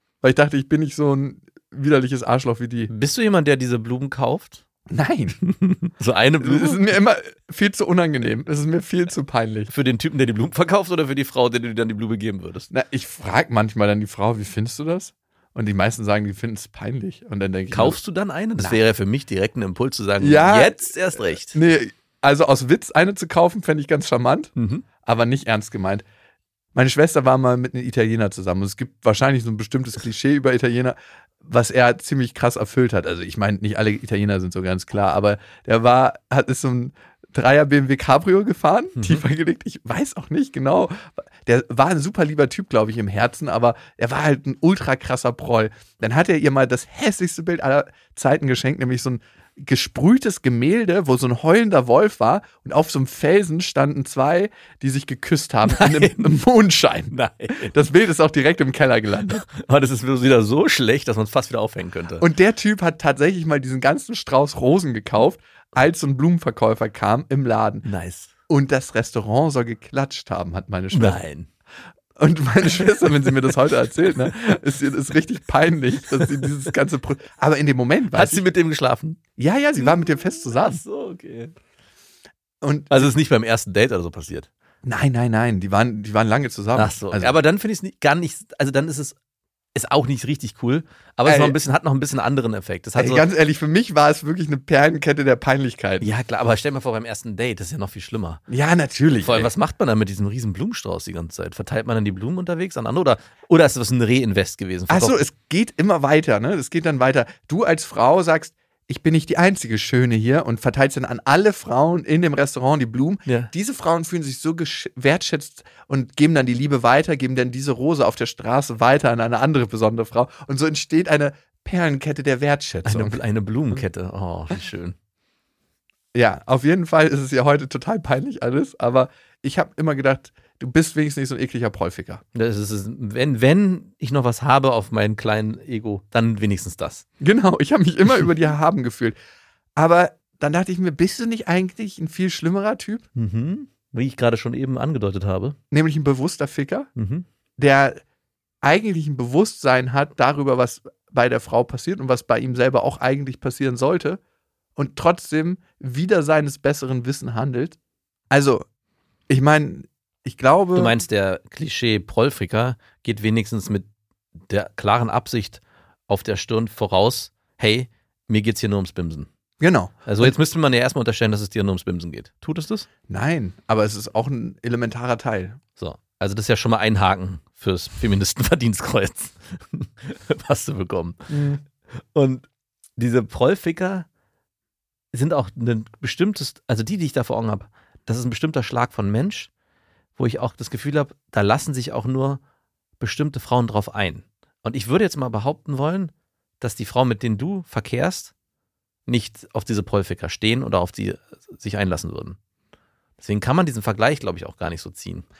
weil ich dachte, ich bin nicht so ein widerliches Arschloch wie die. Bist du jemand, der diese Blumen kauft? Nein. So eine Es ist Blume? mir immer viel zu unangenehm. Es ist mir viel zu peinlich. Für den Typen, der die Blumen verkauft oder für die Frau, der du dann die Blume geben würdest? Na, ich frage manchmal dann die Frau, wie findest du das? Und die meisten sagen, die finden es peinlich. Und dann denke ich, Kaufst du dann eine? Das Nein. wäre ja für mich direkt ein Impuls zu sagen, Ja. jetzt erst recht. nee, also aus Witz eine zu kaufen, fände ich ganz charmant, Mhm. aber nicht ernst gemeint. Meine Schwester war mal mit einem Italiener zusammen und es gibt wahrscheinlich so ein bestimmtes Klischee über Italiener, was er ziemlich krass erfüllt hat. Also ich meine, nicht alle Italiener sind so ganz klar, aber der war, hat ist so ein Dreier BMW Cabrio gefahren, tiefer gelegt. Ich weiß auch nicht genau. Der war ein super lieber Typ, glaube ich, im Herzen, aber er war halt ein ultra krasser Proll. Dann hat er ihr mal das hässlichste Bild aller Zeiten geschenkt, nämlich so ein gesprühtes Gemälde, wo so ein heulender Wolf war und auf so einem Felsen standen zwei, die sich geküsst haben in einem, im Mondschein. Nein. Das Bild ist auch direkt im Keller gelandet. Aber das ist wieder so schlecht, dass man es fast wieder aufhängen könnte. Und der Typ hat tatsächlich mal diesen ganzen Strauß Rosen gekauft, als so ein Blumenverkäufer kam im Laden. nice. Und das Restaurant soll geklatscht haben, hat meine Schwester. Nein. Und meine Schwester, wenn sie mir das heute erzählt, ne, ist, ihr- ist richtig peinlich, dass sie dieses ganze. Pro Aber in dem Moment Hat weiß sie ich, mit dem geschlafen? Ja, ja, sie war mit dem fest Ach zusammen. so, okay. Und Also es ist nicht beim ersten Date oder so passiert. nein, nein, nein, die waren, die waren lange zusammen. Ach so, Also, aber dann finde ich es gar nicht, also dann ist es Ist auch nicht richtig cool, aber es Ey. ist noch ein bisschen, hat noch ein bisschen anderen Effekt. Das hat Ey, so, Äh, ganz ehrlich, für mich war es wirklich eine Perlenkette der Peinlichkeiten. also ja, klar, aber stell mal vor, beim ersten Date, das ist ja noch viel schlimmer. Ja, natürlich. Vor allem, ey. was macht man dann mit diesem riesen Blumenstrauß die ganze Zeit? Verteilt man dann die Blumen unterwegs an andere oder, oder ist das ein Reinvest gewesen? Ach so, Verkauft- es geht immer weiter, ne? Es geht dann weiter. Du als Frau sagst, ich bin nicht die einzige Schöne hier und verteilst dann an alle Frauen in dem Restaurant die Blumen. ja. Diese Frauen fühlen sich so gesch- wertschätzt und geben dann die Liebe weiter, geben dann diese Rose auf der Straße weiter an eine andere besondere Frau. Und so entsteht eine Perlenkette der Wertschätzung. eine, eine Blumenkette. Oh, wie schön. Ja, auf jeden Fall ist es ja heute total peinlich alles, aber ich habe immer gedacht, du bist wenigstens nicht so ein ekliger Prollficker. Das ist, es. wenn, wenn ich noch was habe auf meinem kleinen Ego, dann wenigstens das. Genau, ich habe mich immer über die Haben gefühlt. Aber dann dachte ich mir, bist du nicht eigentlich ein viel schlimmerer Typ? Mhm. Wie ich gerade schon eben angedeutet habe. Nämlich ein bewusster Ficker, der eigentlich ein Bewusstsein hat darüber, was bei der Frau passiert und was bei ihm selber auch eigentlich passieren sollte und trotzdem wieder seines besseren Wissen handelt. Also, ich meine, ich glaube. Du meinst, der Klischee-Prollficker geht wenigstens mit der klaren Absicht auf der Stirn voraus, hey, mir geht's hier nur ums Bimsen. genau. Also jetzt müsste man ja erstmal unterstellen, dass es dir nur ums Bimsen geht. Tut es das? Nein, aber es ist auch ein elementarer Teil. So. Also das ist ja schon mal ein Haken fürs Feministenverdienstkreuz. Hast du bekommen. Und diese Prollficker sind auch ein bestimmtes, also die, die ich da vor Augen habe, das ist ein bestimmter Schlag von Mensch, wo ich auch das Gefühl habe, da lassen sich auch nur bestimmte Frauen drauf ein. Und ich würde jetzt mal behaupten wollen, dass die Frauen, mit denen du verkehrst, nicht auf diese Prollficker stehen oder auf die äh, sich einlassen würden. Deswegen kann man diesen Vergleich, glaube ich, auch gar nicht so ziehen.